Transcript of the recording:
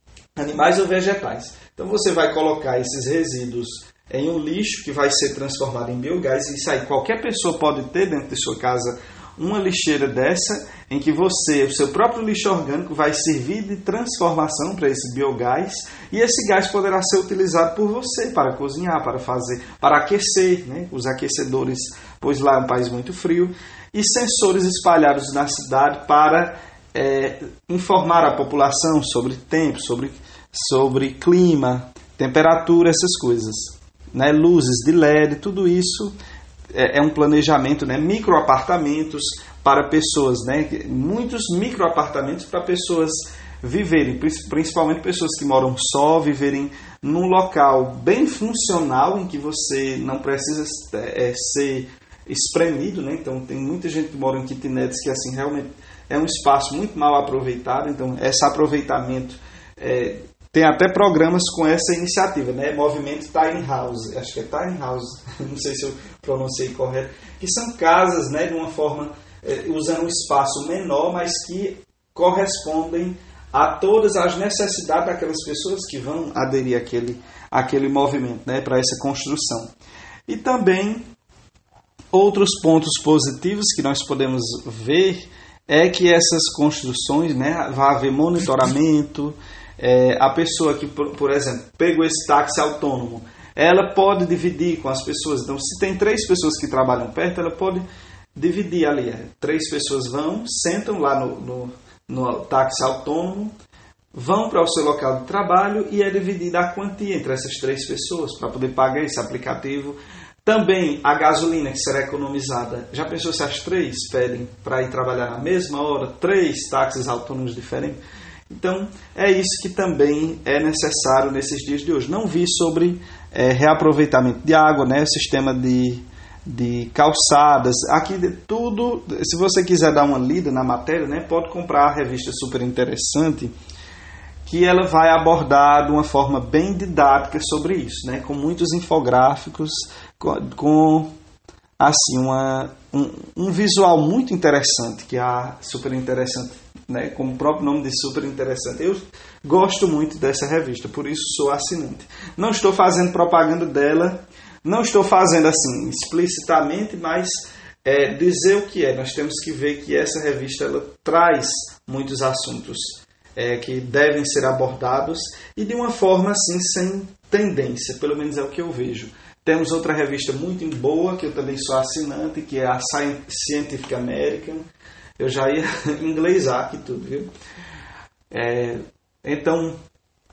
animais ou vegetais. Então você vai colocar esses resíduos em um lixo que vai ser transformado em biogás. Isso aí qualquer pessoa pode ter dentro de sua casa uma lixeira dessa em que você, o seu próprio lixo orgânico, vai servir de transformação para esse biogás e esse gás poderá ser utilizado por você para cozinhar, para fazer, para aquecer, né? os aquecedores, pois lá é um país muito frio, e sensores espalhados na cidade para é, informar a população sobre tempo, sobre, sobre clima, temperatura, essas coisas. Né? Luzes de LED, tudo isso é, é um planejamento, né? microapartamentos para pessoas, né? muitos microapartamentos para pessoas viverem, principalmente pessoas que moram só, viverem num local bem funcional em que você não precisa é, ser espremido, né? Então tem muita gente que mora em kitnets que assim realmente é um espaço muito mal aproveitado, então esse aproveitamento é, tem até programas com essa iniciativa, né? Movimento Tiny House, acho que é Tiny House, não sei se eu pronunciei correto, que são casas, né, de uma forma é, usando um espaço menor, mas que correspondem a todas as necessidades daquelas pessoas que vão aderir àquele, àquele movimento, né, para essa construção. E também outros pontos positivos que nós podemos ver é que essas construções, né, vai haver monitoramento, é, a pessoa que, por, por exemplo, pegou esse táxi autônomo, ela pode dividir com as pessoas. Então, se tem três pessoas que trabalham perto, ela pode dividir ali. É, três pessoas vão, sentam lá no, no, no táxi autônomo, vão para o seu local de trabalho e é dividida a quantia entre essas três pessoas para poder pagar esse aplicativo. Também a gasolina que será economizada. Já pensou se as três pedem para ir trabalhar na mesma hora, três táxis autônomos diferentes? Então, é isso que também é necessário nesses dias de hoje. Não vi sobre é, reaproveitamento de água, né, sistema de, de calçadas, aqui tudo, se você quiser dar uma lida na matéria, né, pode comprar a revista super interessante, que ela vai abordar de uma forma bem didática sobre isso, né, com muitos infográficos, com, com assim uma, um, um visual muito interessante, que a super interessante né, como o próprio nome diz, super interessante. Eu gosto muito dessa revista, por isso sou assinante. Não estou fazendo propaganda dela, não estou fazendo assim explicitamente, mas é, dizer o que é. Nós temos que ver que essa revista ela traz muitos assuntos é, que devem ser abordados e de uma forma assim sem tendência, pelo menos é o que eu vejo. Temos outra revista muito boa, que eu também sou assinante, que é a Scientific American, eu já ia inglesar aqui tudo, viu? É, então,